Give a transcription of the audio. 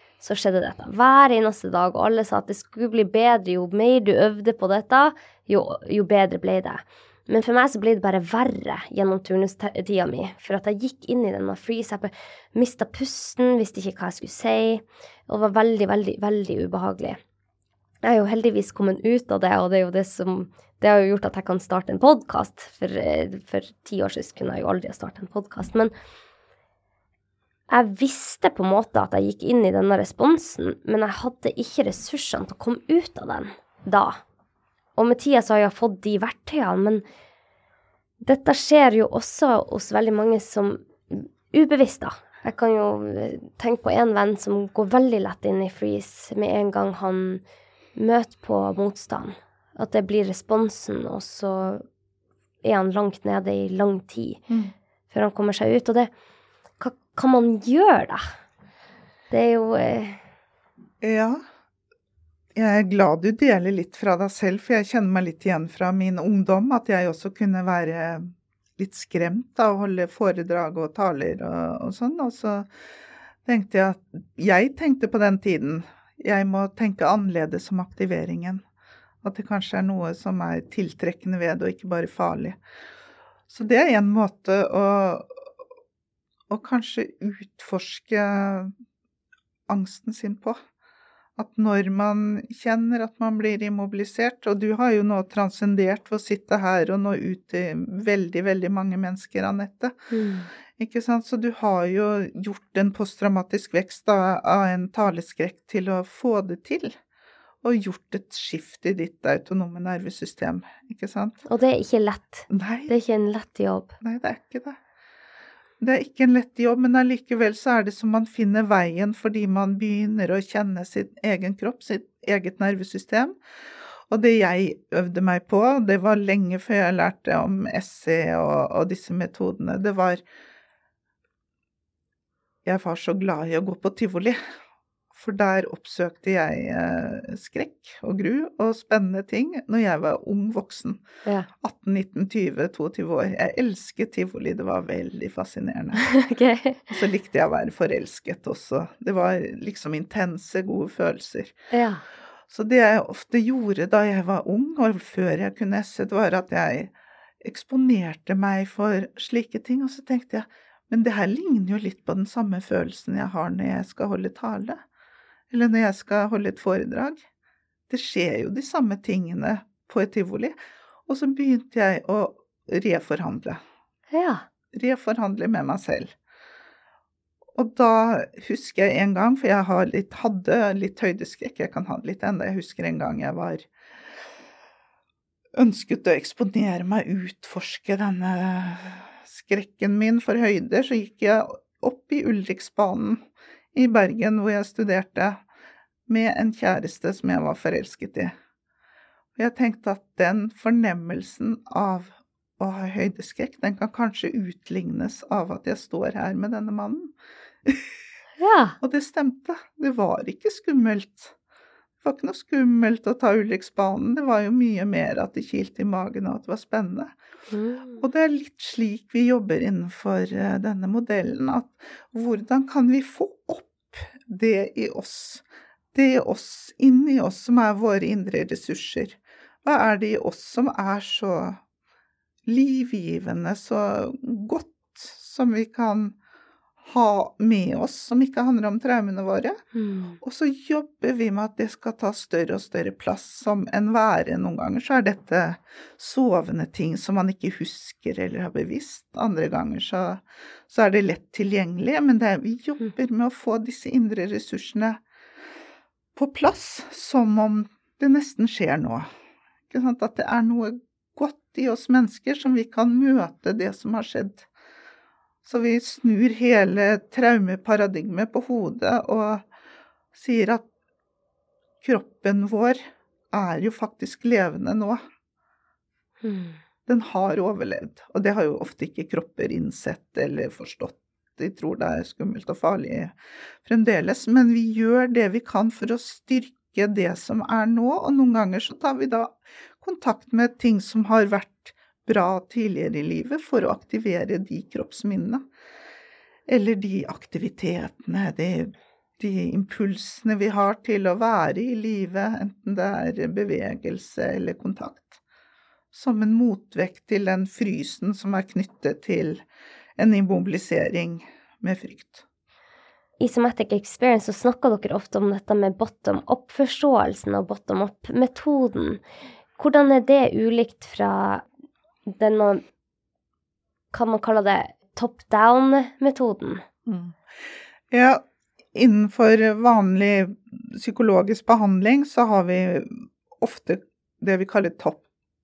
Så skjedde dette hver eneste dag, og alle sa at det skulle bli bedre jo mer du øvde på dette, jo, jo bedre ble det. Men for meg så ble det bare verre gjennom turnustida mi. For at jeg gikk inn i denne freeze. Jeg mista pusten, visste ikke hva jeg skulle si. Og var veldig, veldig, veldig ubehagelig. Jeg er jo heldigvis kommet ut av det, og det er jo det som det har jo gjort at jeg kan starte en podkast. For, eh, for, ti år siden kunne jeg jo aldri ha starta en podkast. Men jeg visste på en måte at jeg gikk inn i denne responsen, men jeg hadde ikke ressursene til å komme ut av den da. Og med tida så har jeg fått de verktøyene, men dette skjer jo også hos veldig mange som ubevisst, da. Jeg kan jo eh, tenke på en venn som går veldig lett inn i freeze med en gang han møter på motstand. At det blir responsen, og så er han langt nede i lang tid mm. før han kommer seg ut. Og det Hva kan man gjøre, da? Det er jo eh... Ja. Jeg er glad du deler litt fra deg selv, for jeg kjenner meg litt igjen fra min ungdom. At jeg også kunne være litt skremt av å holde foredrag og taler og, og sånn. Og så tenkte jeg at Jeg tenkte på den tiden jeg må tenke annerledes om aktiveringen. At det kanskje er noe som er tiltrekkende ved det, og ikke bare farlig. Så det er en måte å, å kanskje utforske angsten sin på. At når man kjenner at man blir immobilisert, og du har jo nå transcendert ved å sitte her og nå ut til veldig, veldig mange mennesker, Anette. Mm. Ikke sant? Så du har jo gjort en posttraumatisk vekst av, av en taleskrekk til å få det til. Og gjort et skift i ditt autonome nervesystem, ikke sant. Og det er ikke lett. Nei. Det er ikke en lett jobb. Nei, det er ikke det. Det er ikke en lett jobb, men allikevel så er det som man finner veien fordi man begynner å kjenne sin egen kropp, sitt eget nervesystem. Og det jeg øvde meg på, det var lenge før jeg lærte om SE og, og disse metodene, det var Jeg var så glad i å gå på tivoli. For der oppsøkte jeg eh, skrekk og gru og spennende ting når jeg var ung voksen. Ja. 18, 19, 20, 22 år. Jeg elsket tivoli, det var veldig fascinerende. okay. Og så likte jeg å være forelsket også. Det var liksom intense, gode følelser. Ja. Så det jeg ofte gjorde da jeg var ung, og før jeg kunne esse, det var at jeg eksponerte meg for slike ting. Og så tenkte jeg men det her ligner jo litt på den samme følelsen jeg har når jeg skal holde tale eller når jeg skal holde et foredrag. Det skjer jo de samme tingene på et tivoli. Og så begynte jeg å reforhandle. Ja. Reforhandle med meg selv. Og da husker jeg en gang, for jeg litt, hadde litt høydeskrekk, jeg kan ha det litt ennå, jeg husker en gang jeg var ønsket å eksponere meg, utforske denne skrekken min for høyder, så gikk jeg opp i Ulriksbanen i Bergen, hvor jeg studerte, med en kjæreste som jeg var forelsket i. Og jeg tenkte at den fornemmelsen av å ha høydeskrekk, den kan kanskje utlignes av at jeg står her med denne mannen. Ja. og det stemte. Det var ikke skummelt. Det var ikke noe skummelt å ta Ulriksbanen, det var jo mye mer at det kilte i magen og at det var spennende. Mm. Og det er litt slik vi jobber innenfor eh, denne modellen, at hvordan kan vi få opp det i oss. Det i oss, inni oss, som er våre indre ressurser. Hva er det i oss som er så livgivende, så godt, som vi kan ha med oss, som ikke handler om traumene våre. Mm. Og så jobber vi med at det skal ta større og større plass som en være. Noen ganger så er dette sovende ting som man ikke husker eller har bevisst. Andre ganger så, så er det lett tilgjengelig. Men det, vi jobber med å få disse indre ressursene på plass som om det nesten skjer nå. At det er noe godt i oss mennesker som vi kan møte det som har skjedd. Så vi snur hele traumeparadigmet på hodet og sier at kroppen vår er jo faktisk levende nå. Mm. Den har overlevd, og det har jo ofte ikke kropper innsett eller forstått. De tror det er skummelt og farlig fremdeles, men vi gjør det vi kan for å styrke det som er nå, og noen ganger så tar vi da kontakt med ting som har vært bra tidligere i livet, for å aktivere de kroppsminnene. Eller de aktivitetene, de de impulsene vi har til å være i livet, enten det er bevegelse eller kontakt, som en motvekt til den frysen som er knyttet til en immobilisering med frykt. I Somatic Experience så snakker dere ofte om dette med bottom up-forståelsen og bottom up-metoden. Hvordan er det ulikt fra den kan man kalle det top down-metoden? Mm. Ja, Innenfor vanlig psykologisk behandling så har vi ofte det vi kaller top